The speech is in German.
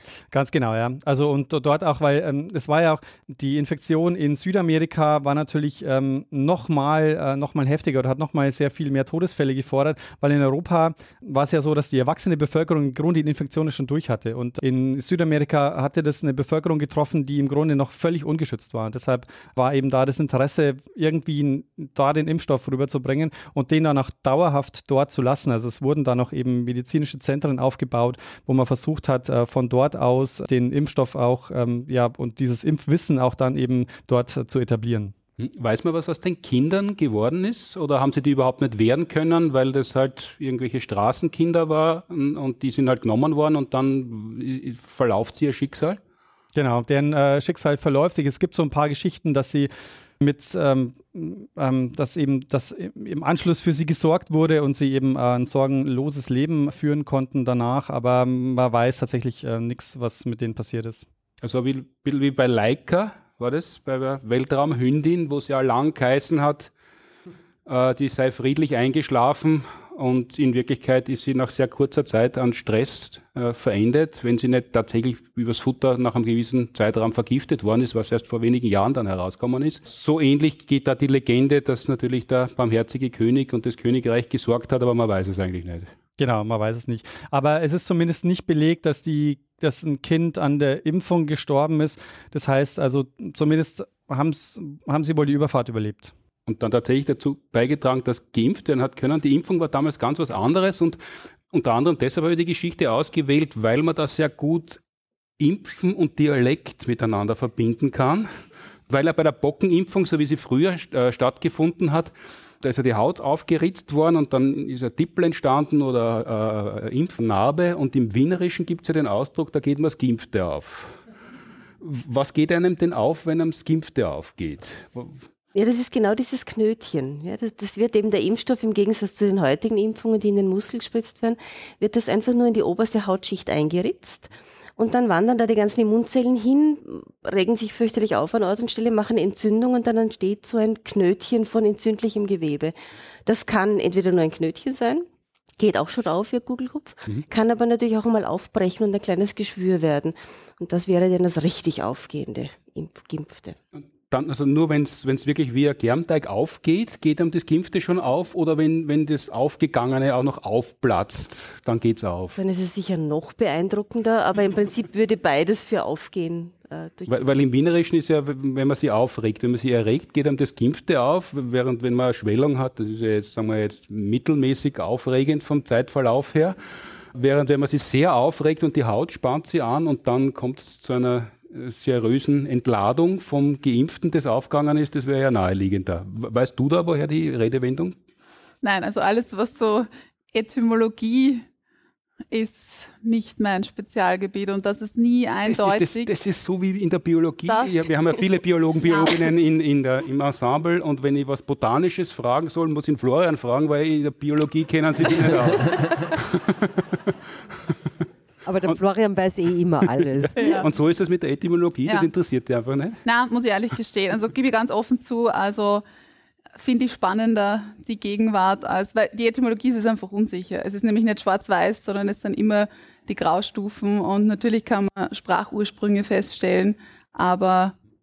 Ganz genau, ja. Also und dort auch, weil ähm, es war ja auch, die Infektion in Südamerika war natürlich ähm, nochmal äh, noch heftiger oder hat nochmal sehr viel mehr Todesfälle gefordert, weil in Europa war es ja so, dass die erwachsene Bevölkerung im Grunde die Infektion schon durch hatte. Und in Südamerika hatte das eine Bevölkerung getroffen, die im Grunde noch völlig ungeschützt war. Und deshalb war eben da das Interesse, irgendwie da den Impfstoff rüberzubringen und den dann auch dauerhaft dort zu lassen. Also es wurden da noch eben medizinische Zentren aufgebaut, wo man versucht hat, äh, von dort aus den Impfstoff auch, ähm, ja, und dieses Impfwissen auch dann eben dort äh, zu etablieren. Hm, weiß man, was aus den Kindern geworden ist? Oder haben sie die überhaupt nicht werden können, weil das halt irgendwelche Straßenkinder waren und die sind halt genommen worden und dann verlauft sie ihr Schicksal? Genau, deren äh, Schicksal verläuft sich. Es gibt so ein paar Geschichten, dass sie mit, ähm, ähm, dass eben, dass im Anschluss für sie gesorgt wurde und sie eben äh, ein sorgenloses Leben führen konnten danach, aber man weiß tatsächlich äh, nichts, was mit denen passiert ist. Also wie, wie bei Leica war das, bei der Weltraumhündin, wo es ja lang geheißen hat, äh, die sei friedlich eingeschlafen und in Wirklichkeit ist sie nach sehr kurzer Zeit an Stress äh, verendet, wenn sie nicht tatsächlich übers Futter nach einem gewissen Zeitraum vergiftet worden ist, was erst vor wenigen Jahren dann herausgekommen ist. So ähnlich geht da die Legende, dass natürlich der barmherzige König und das Königreich gesorgt hat, aber man weiß es eigentlich nicht. Genau, man weiß es nicht. Aber es ist zumindest nicht belegt, dass die, dass ein Kind an der Impfung gestorben ist. Das heißt also, zumindest haben sie wohl die Überfahrt überlebt und dann tatsächlich dazu beigetragen, dass geimpft werden hat können. Die Impfung war damals ganz was anderes und unter anderem deshalb habe ich die Geschichte ausgewählt, weil man da sehr gut Impfen und Dialekt miteinander verbinden kann. Weil er bei der Bockenimpfung, so wie sie früher äh, stattgefunden hat, da ist ja die Haut aufgeritzt worden und dann ist ein Tippel entstanden oder äh, Impfnarbe und im Wienerischen gibt es ja den Ausdruck, da geht man das Gimpfte auf. Was geht einem denn auf, wenn einem das Gimpfte aufgeht? Ja, das ist genau dieses Knötchen. Ja, das, das, wird eben der Impfstoff im Gegensatz zu den heutigen Impfungen, die in den Muskel gespritzt werden, wird das einfach nur in die oberste Hautschicht eingeritzt. Und dann wandern da die ganzen Immunzellen hin, regen sich fürchterlich auf an Ort und Stelle, machen Entzündung und dann entsteht so ein Knötchen von entzündlichem Gewebe. Das kann entweder nur ein Knötchen sein, geht auch schon auf für Kugelkopf, mhm. kann aber natürlich auch einmal aufbrechen und ein kleines Geschwür werden. Und das wäre dann das richtig aufgehende Impfgimpfte dann, also nur wenn es wirklich wie ein Germteig aufgeht, geht einem das Gimpfte schon auf oder wenn, wenn das Aufgegangene auch noch aufplatzt, dann geht es auf? Dann ist es sicher noch beeindruckender, aber im Prinzip würde beides für aufgehen. Äh, weil, weil, im Wienerischen ist ja, wenn man sie aufregt, wenn man sie erregt, geht einem das Gimpfte auf, während wenn man eine Schwellung hat, das ist ja jetzt, sagen wir jetzt, mittelmäßig aufregend vom Zeitverlauf her, während wenn man sie sehr aufregt und die Haut spannt sie an und dann kommt es zu einer seriösen Entladung vom Geimpften, das aufgegangen ist, das wäre ja naheliegender. Weißt du da, woher die Redewendung? Nein, also alles, was so Etymologie ist nicht mein Spezialgebiet und das ist nie eindeutig. Das ist, das, das ist so wie in der Biologie. Ja, wir haben ja viele Biologen, Biologinnen in, in der, im Ensemble und wenn ich was Botanisches fragen soll, muss ich Florian fragen, weil in der Biologie kennen sie sich nicht aus. Aber der und, Florian weiß eh immer alles. ja. Und so ist das mit der Etymologie, ja. das interessiert dich einfach nicht? Na, muss ich ehrlich gestehen. Also gebe ich ganz offen zu, also finde ich spannender die Gegenwart als, weil die Etymologie ist einfach unsicher. Es ist nämlich nicht schwarz-weiß, sondern es sind immer die Graustufen und natürlich kann man Sprachursprünge feststellen, aber